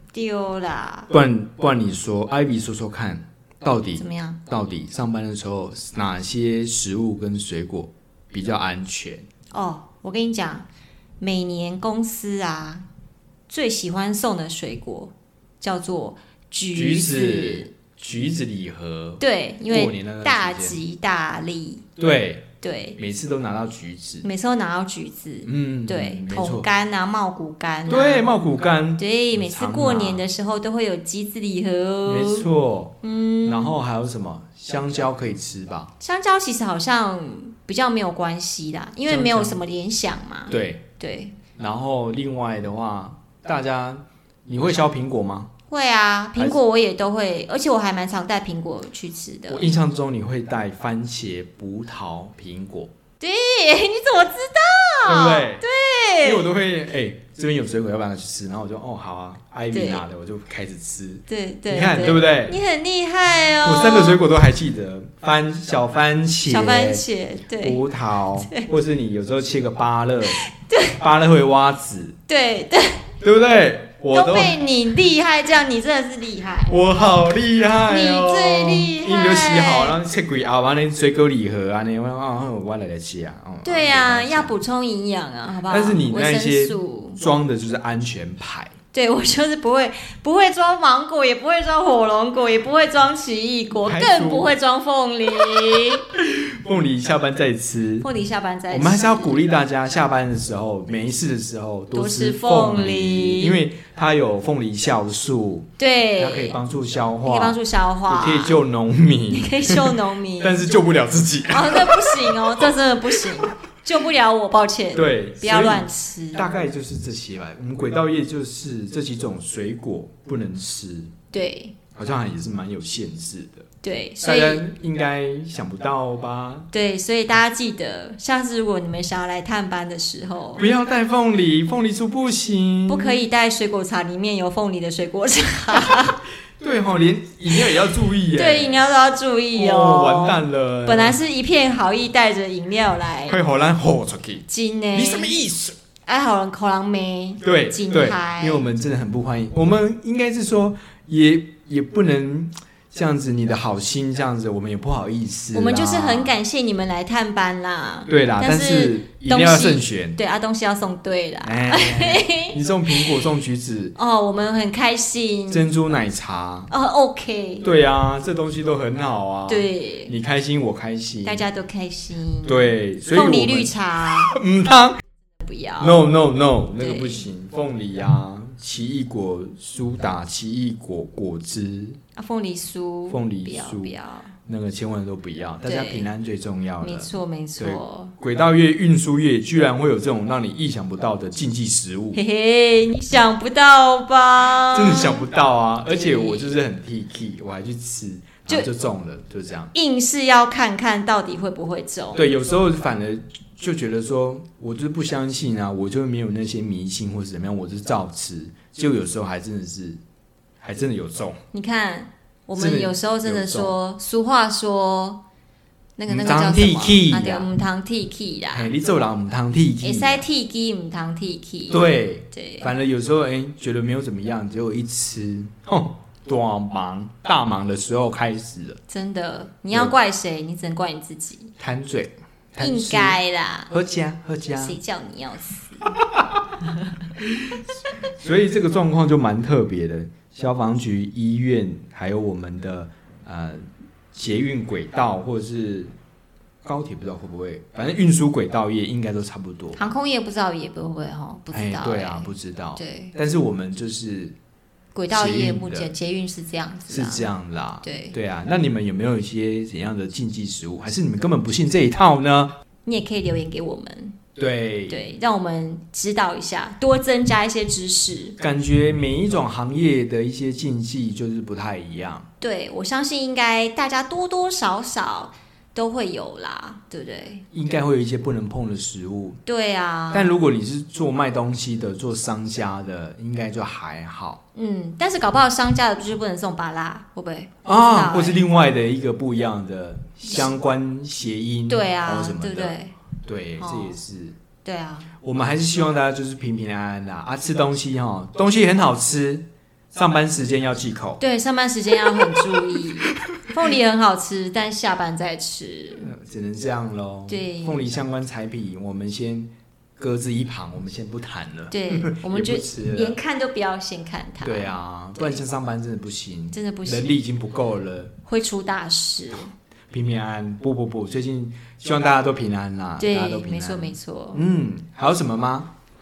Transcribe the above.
丢啦，啊不然不然你说，艾比说说看，到底怎么样？到底上班的时候哪些食物跟水果比较安全？哦，我跟你讲，每年公司啊最喜欢送的水果叫做橘子，橘子礼盒，对，因过为年那段大时间吉大利，对，对，每次都拿到橘子，每次都拿到橘子，嗯，对，没桶错，柑啊，茂谷柑、啊，对，茂谷柑，对，每次常过拿年的时候都会有橘子礼盒没哦。错，嗯，然后还有什么香蕉可以吃吧？香蕉其实好像比较没有关系啦，因为没有香蕉什么联想嘛。对，对，然后另外的话，大家你会削苹果吗？会啊，还苹是果我也都会，而且我还蛮常带苹果去吃的。我印象中你会带番茄、葡萄、苹果，对， 你怎么知对不道？对？对，因为我都会哎、这边有水果，要不要拿去吃？然后我就哦好啊，艾米对拿的，我就开始吃。对对，你看对不对？你很厉害哦。我三个水果都还记得，番小番茄、小番茄，对葡萄，或是你有时候切个芭乐，对，芭乐会挖籽，对对，对不对？我都被你厉害，这样你真的是厉害。我好厉害哦！你最厉害你就洗好，然后切鬼啊，完了水果礼盒啊，你我啊，我来来切啊。哦对呀、我来来切要补充营养啊，好不好？但是你维那生些素，装的就是安全牌，对我就是不会不会装芒果，也不会装火龙果，也不会装奇异果，排除更不会装凤 梨。凤梨下班再吃。凤梨下班再吃我们还是要鼓励大家，下班的时候没事的时候多吃吃凤凤梨因为它有凤梨酵素，对，它可以帮助消你可以帮化，助消化，也可以救农你 民，可以救农民。 但是救不了自己。哦，这不行哦，这真的不行，救不了我，抱歉。，对，不要所以乱吃。大概就是这些吧。我们轨道业就是这几种水果不能吃，对好像也是蛮有限制的。对，所大家以。应该想不到吧？对，所以大家记得，下次如果你们想要来探班的时候，不要带凤梨，凤梨酥不行。不可以带水果茶，里面有凤梨的水果茶。对哈、哦，连饮料也要注意耶。对，饮料都要注意哦，哦。完蛋了。本来是一片好意，带着饮料来，会荷兰吼出去，金呢？你什么意思？哎，好人口狼妹，对金对牌，因为我们真的很不欢迎。我们应该是说，也也不能这样子，你的好心这样子，我们也不好意思啦。我们就是很感谢你们来探班啦。对啦，但但是是一定要慎选。对啊，东西要送对啦。 哎，你送苹果，送橘子，哦，我们很开心。珍珠奶茶，哦，OK，对啊，这东西都很好啊。，对，你开心，我开心，大家都开心。，嗯对，所以我凤梨们绿茶嗯汤不要。 ，no no no，那对个不行，凤梨啊，奇异果苏打，奇异果果汁，啊，凤梨酥，凤梨不要酥不要，那个千万都不要，大对家平安最重要没了。错没错。轨道月运输业居然会有这种让你意想不到的禁忌食物，嘿嘿，你想不到吧？真的想不到啊！对而且我就是很 T K，我还去吃，然后就中了，就这样。硬是要看看到底会不会中。对，有时候反而就觉得说，我就是不相信啊，我就没有那些迷信或是怎么样，我就是照吃。就有时候还真的是，还真的有中。你看，我真们的有时候真的说，俗话说，那个那个唔叫通什么嗯剃气？啊，对，呀唔通剃气啦，哎，你做人唔通 T 会 K，使剃气，唔通剃气。对，对反而有时候哎、觉得没有怎么样，结果一吃，哼，大忙大忙的时候开始了，真的，你要怪谁？你只能怪你自己，贪嘴，贪应吃，该啊啦。喝加喝加，谁叫你要死？所以这个状况就蛮特别的。消防局、医院，还有我们的呃捷运轨道，或者是高铁不知道会不会，反正运输轨道业应该都差不多。航空业不知道也不会哈，不知道、对哎啊，不知道。对，但是我们就是轨道捷业运目的前捷运是这样子、是啊，这样啦。对，对啊，那你们有没有一些怎样的禁忌食物？还是你们根本不信这一套呢？你也可以留言给我们，对，对，让我们指导一下，多增加一些知识。感觉每一种行业的一些禁忌就是不太一样。对我相信应该大家多多少少都会有啦，对不对？应该会有一些不能碰的食物，对啊，但如果你是做卖东西的、做商家的，应该就还好嗯，但是搞不好商家的就是不能送巴拉，会不会？啊，不或知是道欸另外的一个不一样的相关谐音，对或啊什，么对不的，对？对，哦这也是。对啊，我们还是希望大家就是平平安安啦啊，嗯吃东西哈，东西很好吃，上班时间要忌口。对，上班时间要很注意。凤梨很好吃，但下班再吃。呃只能这样喽。对凤梨相关产品我们先搁置一旁，我们先不谈了， 对，我们也就不吃了连。看都不要先看它，对，啊，不然像上班真的不行，真的不能行，力已经不够了。会出大啊事。平平安安，不不不，最近希望大家都平安啦，对大家都，平安。没错没错。嗯，还有什么吗？